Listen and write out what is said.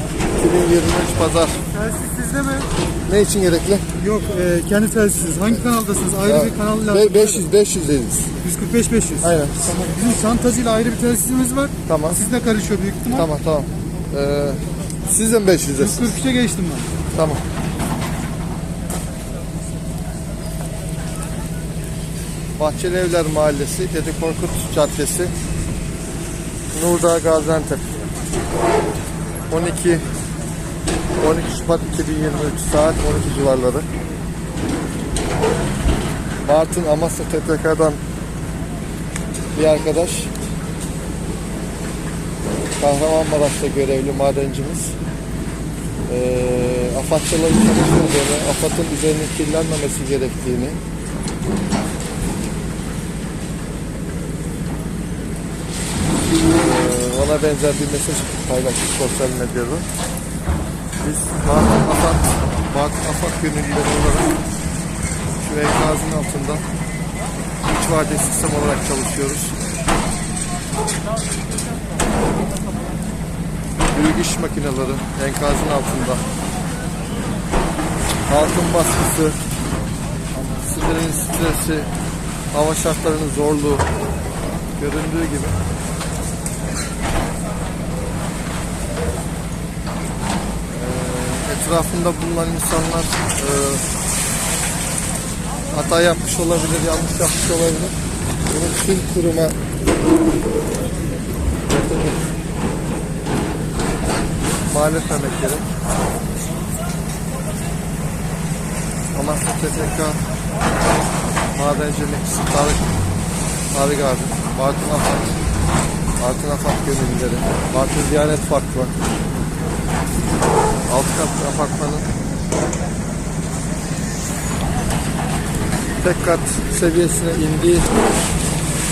2023 Pazar. Telsiz sizde mi? Ne için gerekli? Yok, e, kendi telsiziniz. Hangi kanaldasınız? Ayrı bir kanal Be- 500 500 dediniz. 145 500. Aynen. Tamam. Bizim şantacıyla ayrı bir telsizimiz var. Tamam. Sizle karışıyor büyük ihtimal. Tamam tamam. Ee, siz de mi 500'desiniz? 143'e geçtim ben. Tamam. Bahçeli Evler Mahallesi, Dede Korkut Caddesi, Nurdağ Gaziantep. 12 12 Şubat 2023 saat 12 civarları. Bartın Amasya TTK'dan bir arkadaş Kahramanmaraş'ta görevli madencimiz e, afatçıların çalıştırdığını, afatın üzerinin kirlenmemesi gerektiğini ona benzer bir mesaj paylaştık sosyal medyada. Biz Batın Afat, Batın Afat gönüllüleri olarak şu enkazın altında üç vade sistem olarak çalışıyoruz. Büyük iş makineleri enkazın altında. Halkın baskısı, sinirin stresi, hava şartlarının zorluğu göründüğü gibi. Etrafında bulunan insanlar e, hata yapmış olabilir, yanlış yapmış olabilir. Bunu tüm kuruma mal etmemek gerek. Amasya TTK Madencilik Tarık Tarık abi Bartın Afat Bartın Afat gönüllüleri Bartın Diyanet Vakfı Alt kat apartmanın tek kat seviyesine indiği